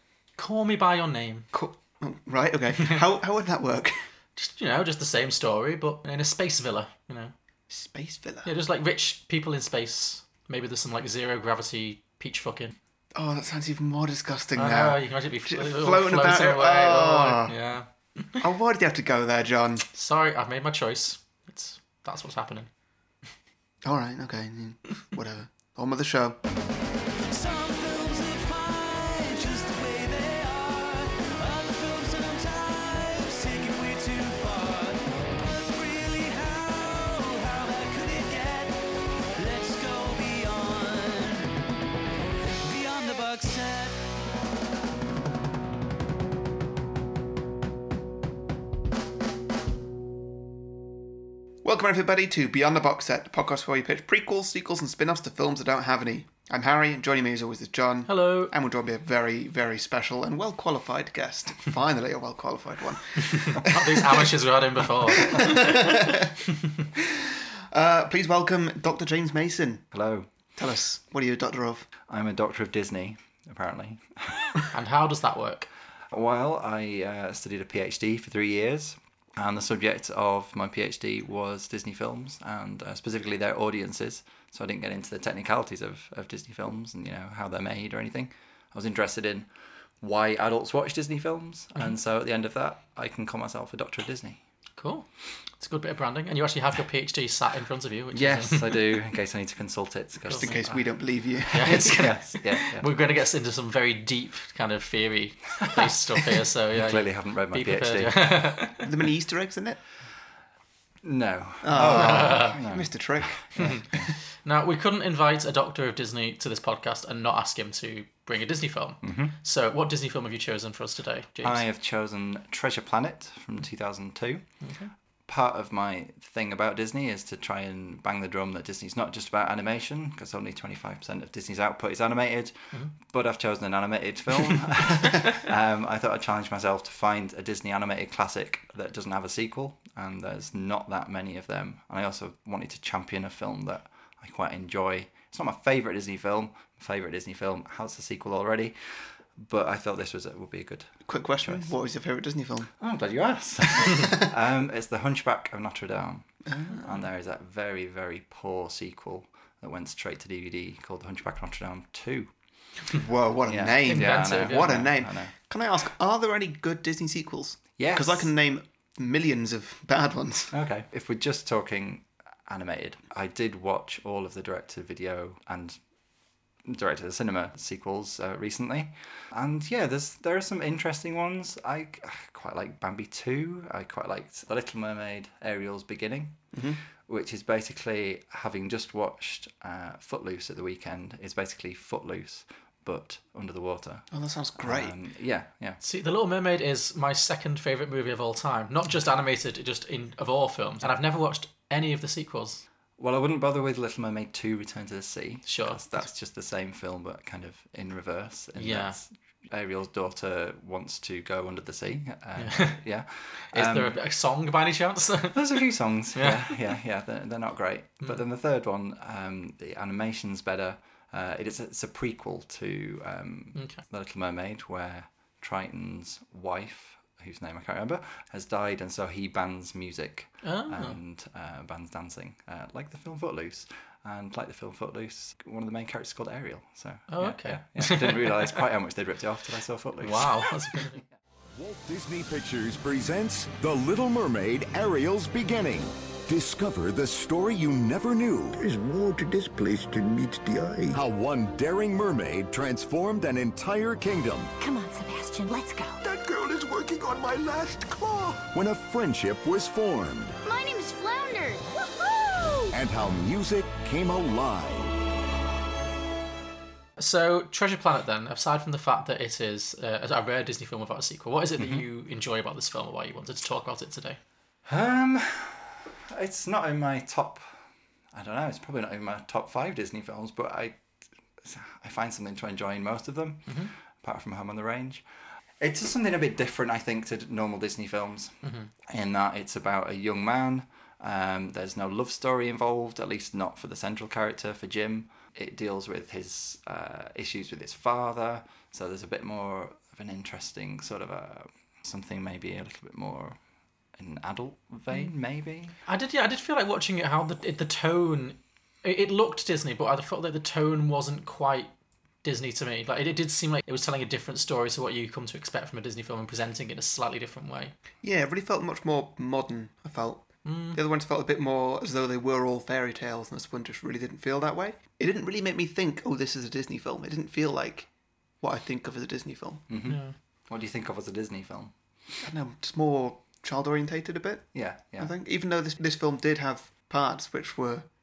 Call me by your name. Co- oh, right, okay. how, how would that work? Just you know, just the same story, but in a space villa. You know, Space Villa. yeah, just like rich people in space. Maybe there's some like zero gravity peach fucking. Oh, that sounds even more disgusting I now. know, you can imagine it be flo- Floating floating about away. it. oh, Oh. yeah. oh, why did you have to go there, John? Sorry, I've made my choice. It's that's what's happening. All right, okay, mm, whatever. On with the show. Some films are fine just the way they are. Other films sometimes take it way too far. But really, how how bad could it get? Let's go beyond beyond the box set. Welcome, everybody, to Beyond the Box Set, the podcast where we pitch prequels, sequels, and spin offs to films that don't have any. I'm Harry, and joining me as always is John. Hello. And we're joined by a very, very special and well qualified guest. Finally, a well qualified one. Not these amateurs we had in before. Uh, please welcome Dr. James Mason. Hello. Tell us, what are you a doctor of? I'm a doctor of Disney, apparently. And how does that work? While I uh, studied a PhD for three years, and the subject of my PhD was Disney films and uh, specifically their audiences. So I didn't get into the technicalities of, of Disney films and you know how they're made or anything. I was interested in why adults watch Disney films, and so at the end of that, I can call myself a doctor of Disney. Cool. It's a good bit of branding, and you actually have your PhD sat in front of you. Which Is, um, Yes, I do. In case I need to consult it, Just in case we don't believe you. uh, it's gonna- yes, yeah, yeah. We're going to get into some very deep kind of theory based stuff here, so yeah. Clearly, haven't read my be PhD. prepared, yeah. Are there many Easter eggs in it? No, Oh, You missed a trick. Now, we couldn't invite a doctor of Disney to this podcast and not ask him to bring a Disney film. So, what Disney film have you chosen for us today, James? Mm-hmm. I have chosen Treasure Planet from 2002. Part of my thing about Disney is to try and bang the drum that Disney's not just about animation, because only 25% of Disney's output is animated, but I've chosen an animated film. um, I thought I'd challenge myself to find a Disney animated classic that doesn't have a sequel, and there's not that many of them. And I also wanted to champion a film that I quite enjoy. It's not my favourite Disney film. My favourite Disney film has a sequel already, but I thought this was would be a good Quick question What was your favourite Disney film? Oh, I'm glad you asked. um, it's The Hunchback of Notre Dame. Oh. And there is that very, very poor sequel that went straight to DVD called The Hunchback of Notre Dame 2. Whoa, what a Yeah. name. Yeah, I know, what I a know, name. I know. Can I ask, are there any good Disney sequels? Yes. Because I can name millions of bad ones. Okay. If we're just talking animated, I did watch all of the director video and director to cinema sequels uh, recently, and yeah, there's there are some interesting ones. I, I quite like Bambi two. I quite liked The Little Mermaid, Ariel's Beginning, which is basically having just watched uh, Footloose at the weekend. Is basically Footloose but under the water. Oh, that sounds great. Um, yeah, yeah. See, The Little Mermaid is my second favourite movie of all time. Not just animated, just in of all films. And I've never watched any of the sequels. Well, I wouldn't bother with Little Mermaid 2 Return to the Sea. Sure. Because that's just the same film, but kind of in reverse. In Yeah. that Ariel's daughter wants to go under the sea. Uh, yeah. Is Um, there a, a song by any chance? There's a few songs. yeah, yeah, yeah. They're, they're not great. Mm. But then the third one, um, the animation's better. Uh, it is, it's a prequel to um, Okay. The Little Mermaid, where Triton's wife, whose name I can't remember, has died, and so he bans music Oh. and uh, bans dancing, uh, like the film Footloose. And like the film Footloose, one of the main characters is called Ariel. So Oh, yeah, okay. yeah, yeah. I didn't realise quite how much they'd ripped it off till I saw Footloose. wow. That's a good Walt Disney Pictures presents The Little Mermaid Ariel's Beginning. Discover the story you never knew. There is more to this place than meets the eye. How one daring mermaid transformed an entire kingdom Come on, Sebastian, let's go. That girl is working on my last claw. when a friendship was formed My name's Flounder. Woohoo! and how music came alive. So, Treasure Planet, then, aside from the fact that it is uh, a rare Disney film without a sequel, what is it Mm-hmm. that you enjoy about this film or why you wanted to talk about it today? Um, it's not in my top. I don't know. It's probably not in my top five Disney films, but I, I find something to enjoy in most of them, apart from Home on the Range. It's just something a bit different, I think, to normal Disney films, in that it's about a young man. Um, there's no love story involved, at least not for the central character, for Jim. it deals with his uh, issues with his father. So there's a bit more of an interesting sort of a something maybe a little bit more an adult vein maybe. I did, yeah, I did feel like watching it. How the it, the tone, it, it looked Disney, but I felt that the tone wasn't quite Disney to me. Like it, it did seem like it was telling a different story to what you come to expect from a Disney film and presenting it in a slightly different way. Yeah, it really felt much more modern, I felt. Mm. The other ones felt a bit more as though they were all fairy tales, and this one just really didn't feel that way. It didn't really make me think, oh, this is a Disney film. It didn't feel like what I think of as a Disney film. Mm. What do you think of as a Disney film? I don't know, it's more child orientated a bit, Yeah, yeah. I think. Even though this, this film did have parts which were